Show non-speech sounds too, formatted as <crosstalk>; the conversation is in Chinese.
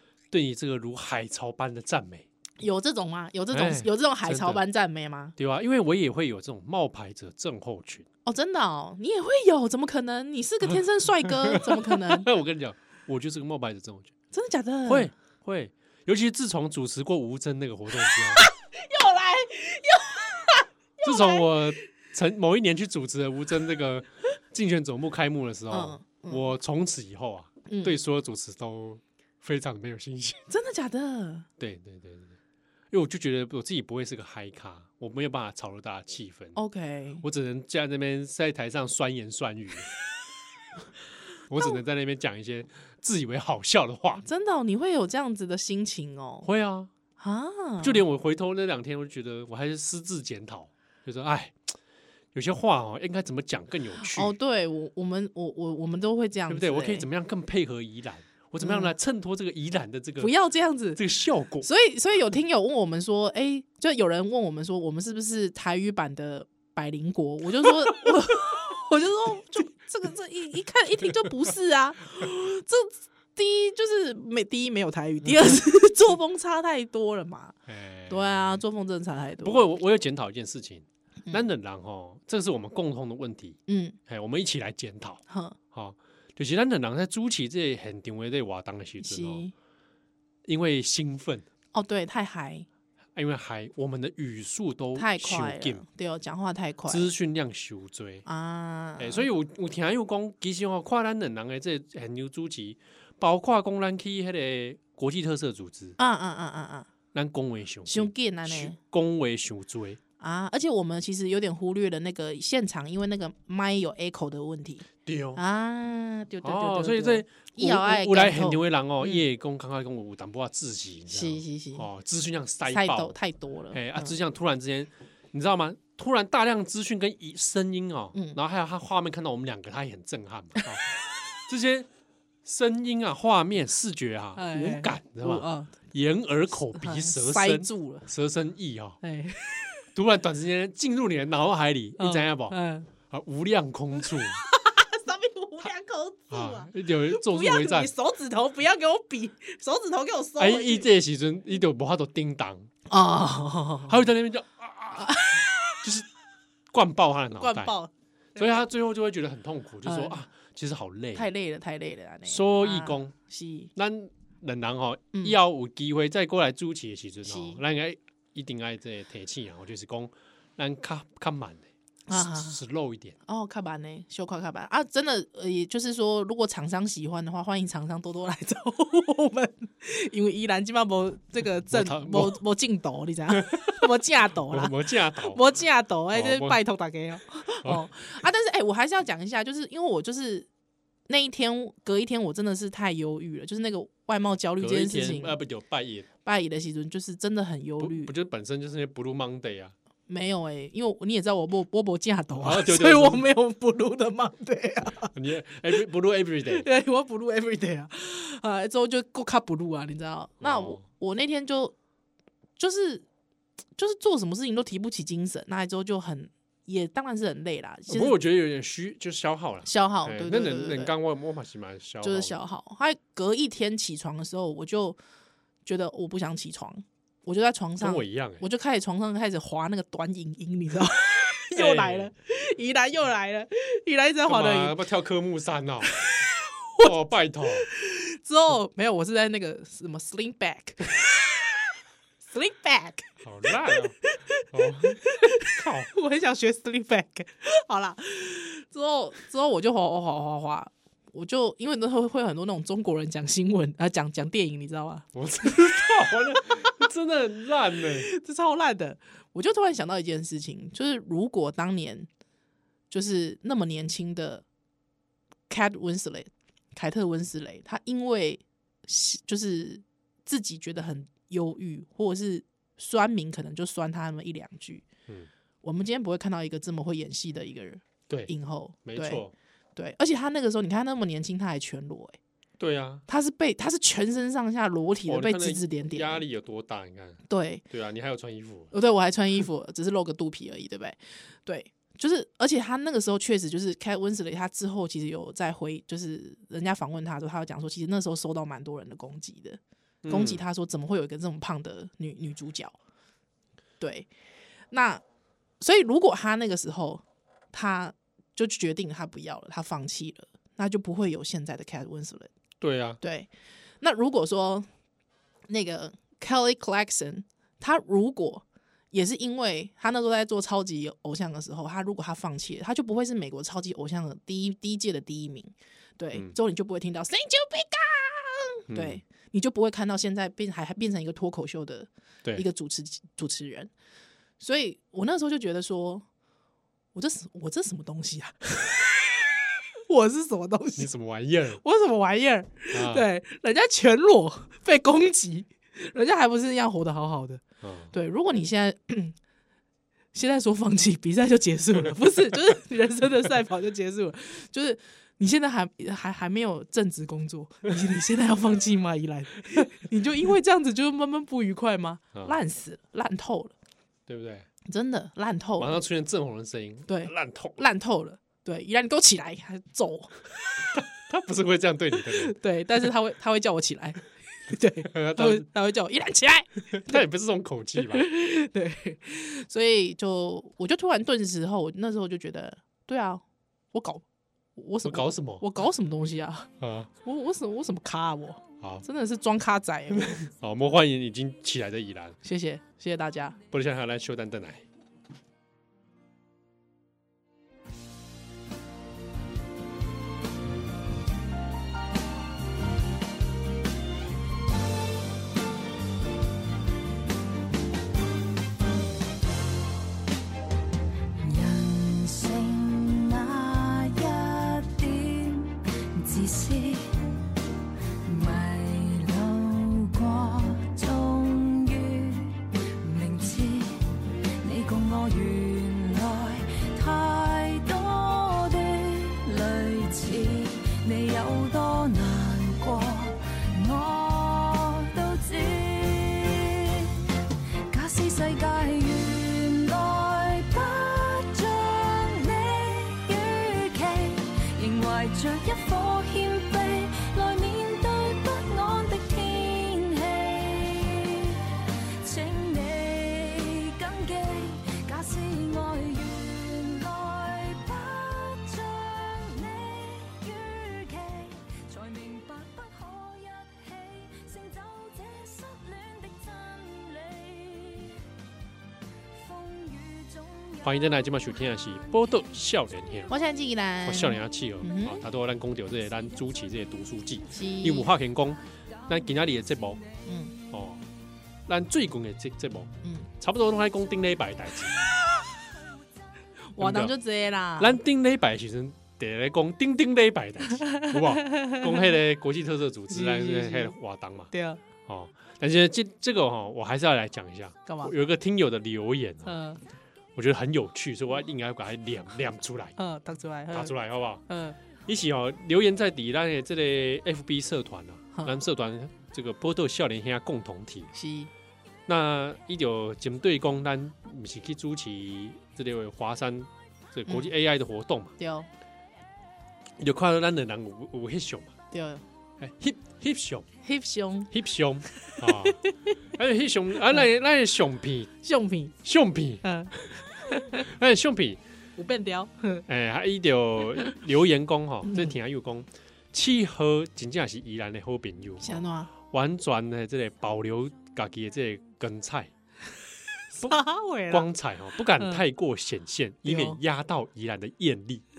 对你这个如海潮般的赞美，有这种吗？有这种、哎有这种海真潮的般赞美吗？对吧、因为我也会有这种冒牌者症候群。 <laughs> 哦，真的哦，你也会有？怎么可能？你是个天生帅哥， <laughs> 怎么可能？那我跟你讲，我就是个冒牌者症候群，真的假的？会会，尤其是自从主持过吴征那个活动之后， <laughs> 又来 <laughs> 自从我曾某一年去主持了吴征那个竞选总部开幕的时候嗯，嗯我从此以后啊，嗯对所有主持都非常的没有信 <laughs> 心。真的假的？对对对对，对因为我就觉得我自己不会是个嗨咖，我没有办法炒热大家气哦氛。 ？OK， <laughs> 我只能在那边在台上酸言酸语，我只能在那边讲一些自以为好笑的话。真的哦、你会有这样子的心情哦会啊，啊！就连我回头那两天，我就觉得我还是私自检讨，就说哎，有些话哦，应该怎么讲更有趣，哦，对我我们我我我们都会这样对子、不对？我可以欸怎么样更配合宜兰？我怎么样来衬托这个宜兰的这个不要这样子？这个效 <laughs> 果？所以，所以有听友问我们说，哎、就有人问我们说，我们是不是台语版的百灵国？我就说，我 <laughs> 我就说，就这个这一一看一听就不是啊。这第一就是没第一没有台语，第二 <laughs> 是作风差太多了嘛。哎对啊，作风真的差太多。不过，我我有检讨一件事情，南等狼哦，这是我们共同的问题，嗯，哎，我们一起来检讨。哼，好、就是咱两人在主持这个现场的这个活动的时是阵哦，因为兴奋，哦，对，太嗨，啊因为还我们的语速都太哦太快了，对哦，讲话太快资讯量修追。啊。哎、所以我我听又讲，其实哦，看咱两人的这个现场主持，包括讲咱去迄个国际特色组织，啊啊啊啊啊，咱讲话上胸紧啊呢。讲话上追，啊，而且我们其实有点忽略了那个现场，因为那个麦有 echo 的问题对哦。啊，对对对哦，对所以这对有以后爱有有来感现受场的人哦，嗯伊会讲刚刚讲有淡薄仔窒息，你知道吗是是是，哦，资讯量塞太爆多，太多了，哎、啊，嗯只想突然之间，你知道吗？突然大量资讯跟一声音哦，嗯然后还有他画面看到我们两个，他也很震撼嘛。哦 <laughs> 这些声音啊、画面、视觉啊，哎无感，你知道我吗？啊，眼、耳、口、鼻、哎舌、塞身、住了，舌、身、意啊、哦，哎，突然短时间进入你的脑海里，你知道不？ <laughs> 嗯，啊，无量空 <laughs> 处上面无两口字啊啊，，有做不出要为战你。手指头不要给我比，手指头给我收哎，回伊去这个时阵，伊就无法度叮当， <laughs> 哦，他会在那边就啊啊，啊 <laughs> 就是灌爆他的脑灌袋。爆，所以他最后就会觉得很痛苦，就说嗯啊，其实好累。太累了，太累了啊，那样所以啊讲，是咱人人吼，嗯以后有机会再过来主持的时阵吼，是咱应该一定爱这个提醒啊，我就是讲，咱较较慢的啊啊啊，slow 一点。哦，看板呢，修快看板啊，真的，呃，也就是说，如果厂商喜欢的话，欢迎厂商多多来找我们，因为依然基本上没这个正头没没进度，你知道，没架斗我啦，我架 <laughs> 倒，没架斗，哎，哦这没拜托大家哦，哦啊，但是哎，我还是要讲一下，就是因为我就是那一天隔一天，我真的是太忧郁了，就是那个外貌焦虑这隔一件事天情，呃不有半夜，拜一的时阵就是真的很忧不虑不，就本身就是那 Blue Monday 啊， <laughs> 没有哎，因为我你也知道我没我没架斗啊哦，对对 <laughs> 所以我对没有不如的嘛，对啊。你 every Blue Every <laughs> Day，对，我不录 every day 啊，啊，之后就够卡不录啊，你知道？那我、哦我那天就就是就是做什么事情都提不起精神，那之后就很也当然是很累啦，其不实过我觉得有点虚，就消耗了。消耗，哎对那对对人对人对刚我我嘛是蛮消耗的，就是消耗。还隔一天起床的时候，我就觉得我不想起床，我就在床跟上，我我一样哎，就开始床上开始滑那个短影音，你知道？ <laughs> 又来了，宜兰又来了，宜兰一直在滑干短嘛影要音。不要跳科目三 <laughs> 哦？哦，拜托。之后没有，我是在那个什么 sling <laughs> back，sling back。 <laughs> 好烂哦！哦，靠！我很想学 sleep back。好 <laughs> 啦，之后之后我就滑滑滑滑滑，我就因为那时候会有很多那种中国人讲新闻啊，讲讲电影，你知道吗？我知道了，真的很烂 <laughs> 呢。这超烂的。我就突然想到一件事情，就是如果当年就是那么年轻的 Cat Winslet 凯特温斯雷，她因为是就是自己觉得很忧郁，或者是酸民可能就酸他们一两句，嗯我们今天不会看到一个这么会演戏的一个人。对，影后，没对错，对，而且他那个时候，你看他那么年轻，他还全裸、欸，对啊，他是被他是全身上下裸体哦的你被看那指指点点，压，力有多大？你看，对，对啊，你还有穿衣服，哦，对我还穿衣服，只是露个肚皮而已，对不对？对，就是，而且他那个时候确实就是 Cat Winslet，他之后其实有在回，就是人家访问他的时候，他有讲说，其实那时候收到蛮多人的攻击的，攻击嗯他说怎么会有一个这么胖的女女主角？对，那所以如果他那个时候他就决定他不要了，他放弃了，那就不会有现在的 Cat Winslet。对啊，对，那如果说那个 Kelly Clarkson，他如果也是因为他那时候在做超级偶像的时候，他如果他放弃了，他就不会是美国超级偶像的第一第一届的第一名。对，嗯之后你就不会听到 Thank you, 嗯 Big g a 对，你就不会看到现在变还还变成一个脱口秀的对，一个主持主持人。所以我那时候就觉得说，我这是我这什么东西啊？ <laughs> 我是什么东你西？什么玩意儿？我什么玩意儿？啊， <laughs> 对，人家全裸被攻击，人家还不是一样活得好好的？嗯对，如果你现在 <clears throat> 现在说放弃，比赛就结束了，不是，就是你人生的赛跑就结束了，就是你现在还还还没有正职工作，你你现在要放弃吗？依兰，你就因为这样子就闷闷不愉快吗嗯？烂死了，烂透了，对不对？真的烂透马了，上出现正红的声音，对烂透。烂透了。对，依兰，你给我起来，还揍我。 <laughs> 他不是会这样对你的 <laughs> 人，对，但是他会，他会叫我起来。 <laughs> 对，他他会，他会叫我依兰起来。他也不是这种口气 <laughs> 吧？对，所以就我就突然顿时后，我那时候就觉得，对啊，我搞我什我么搞什么？我搞什么东西啊？ <laughs> 啊，我我什么我什么咖、啊、我好真的是装咖仔、欸我 <laughs> 哦好，我们欢迎已经起来的以兰，谢谢谢谢大家。不能想想来秀蛋蛋奶。人性那一點自私，迷路過，終於明知你共我原來太多的類似，你有多難過，我都知。假使世界原來不像你預期，仍懷着一顆謙卑來面對不安的天氣。請你謹記，假使愛原來不像你預期，才明白不可一起，成就這失戀的真理。風雨總有欢迎蛋奶，今晚收听的是波豆笑脸天，我现在进来，我笑脸要气哦哎嗯，啊哼，他都咱讲到这些咱主持这些读书记，一因为有话可以讲，咱今仔日的节目嗯哦，咱最近的节节目哦嗯，差不多都在讲顶礼拜的代志，我当就这个啦。咱顶礼拜的时阵。第来讲顶顶礼拜的代 <laughs> 志，好不好？讲迄个国际特色组织，是咱是迄是个活动嘛，对啊，哦。但是这这个哈，我还是要来讲一下，干嘛？有一个听友的留言哦，嗯我觉得很有趣，所以我应该要把它念念出来，嗯，打出来，打出来，来好不好？嗯一起哦，留言在底，咱的这类 FB 社团啊，咱嗯们社团这个波豆笑脸兄共同体，是那伊就针对讲咱毋是去主持这个华山这个国嗯际 AI 的活动嘛，对伊就看到咱的人有有翕相嘛，对哎翕翕相，hip 胸翕相啊，哎翕相啊，咱的咱的相片胸品，相片，嗯，咱的相片。我变雕，诶，还伊就留言讲吼，这听友讲，契合真正是宜兰的好朋友，想哪？完全的这个保留家己的这个根菜啥尾啦？光彩吼，不敢嗯太过显现，以对哦免压到宜兰的艳丽。